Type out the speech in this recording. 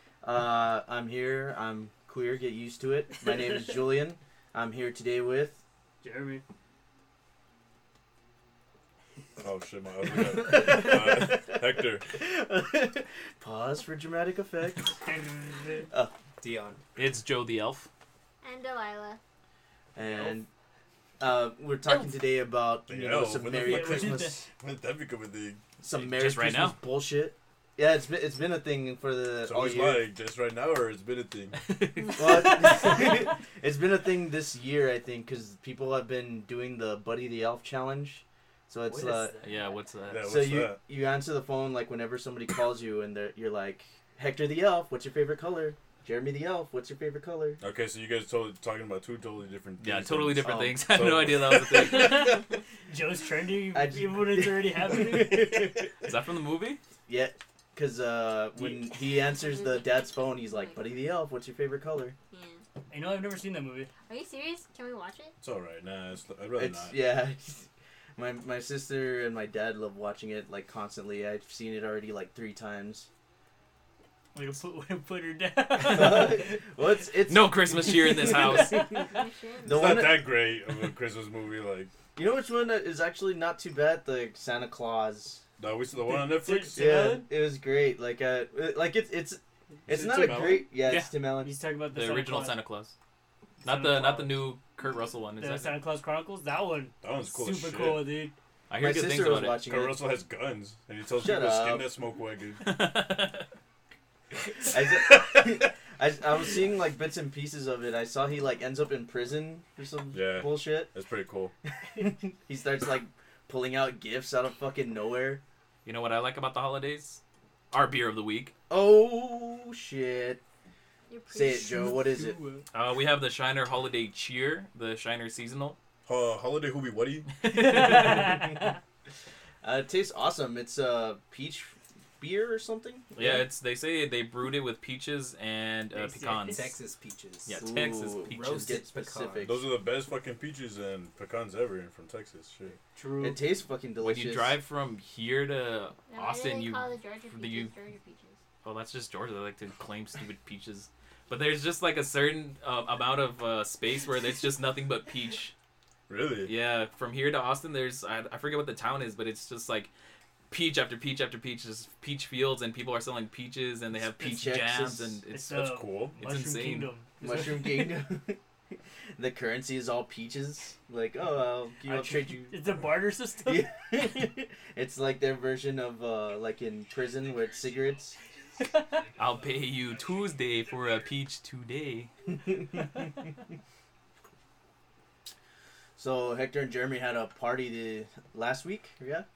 Uh, I'm here. I'm queer. Get used to it. My name is Julian. I'm here today with. Jeremy, Oh shit, my other guy. uh, Hector. Pause for dramatic effect. Dion. it's Joe the Elf. And Delilah. And uh, we're talking today about you Yeah, know some what the Merry fuck is Christmas, Wouldn't that become a thing? some Just Merry right Christmas now? bullshit. Yeah, it's been it's been a thing for the So all it's year. like just right now, or it's been a thing. Well, it's been a thing this year, I think, because people have been doing the Buddy the Elf challenge. So it's uh, Yeah, what's that? Yeah, so what's you that? you answer the phone like whenever somebody calls you, and they're- you're like Hector the Elf, what's your favorite color? Jeremy the Elf, what's your favorite color? Okay, so you guys totally talking about two totally different. Yeah, things. totally different Um, things. I have so- no idea that was a thing. Joe's trending I just- even when it's already happening. Is that from the movie? Yeah, because uh, when he answers the dad's phone, he's like Buddy the Elf, what's your favorite color? Yeah. I know I've never seen that movie. Are you serious? Can we watch it? It's all right. Nah, it's, I'd rather It's not. yeah. My, my sister and my dad love watching it like constantly. I've seen it already like three times. Way to put way to put her down. well, it's, it's No Christmas cheer in this house. We should. the It's not one that great of a Christmas movie. Like, You know which one is actually not too bad? The Santa Claus. no, we saw the one on Netflix. Tim Allen? it was great. Like uh, like it's it's it's it not Tim a Allen? great. Yeah, it's Yeah. Tim Allen. He's talking about the, The original Claus- Santa Claus, not Santa the not the Claus. new Kurt Russell one. the Is that? Santa Claus Chronicles. That one, That one's cool. as super shit. cool, dude. I My hear good things sister was about it. watching Kurt it. Russell has guns, and he tells Shut people up. skin that smoke wagon. I, s- I s- I was seeing like bits and pieces of it. I saw he like ends up in prison or some Yeah. bullshit. That's pretty cool. He starts like pulling out gifts out of fucking nowhere. you know what I like about the holidays? Our beer of the week. Oh shit! You're pretty Say it, Joe. What is it? Uh, we have the Shiner Holiday Cheer, the Shiner Seasonal. Uh, holiday Hooby Wuddy. uh, it tastes awesome. It's uh, peach beer or something. Yeah, it's they say they brewed it with peaches and uh, pecans. Texas peaches. Yeah, Texas Ooh, peaches. roasted Get specific. Those are the best fucking peaches and pecans ever and from Texas. Shit. True. It tastes fucking When delicious. you drive from here to No, why do Austin, they you call the Georgia do peaches you- Georgia peaches. well, that's just Georgia. They like to claim stupid peaches, but there's just like a certain uh, amount of uh, space where there's just nothing but peach. Really? Yeah, from here to Austin, there's I, I forget what the town is, but it's just like peach after peach after peach, just peach fields, and people are selling peaches, and they have It's- peach it's jams, Texas. and it's it's uh, That's cool. It's Mushroom insane. Kingdom. Mushroom Kingdom. the currency is all peaches. Like, oh, I'll, give- I'll trade you. It's a barter system. Yeah. it's like their version of uh, like in prison with cigarettes. I'll pay you Tuesday for a peach today. so Hector and Jeremy had a party the, last week. Yeah,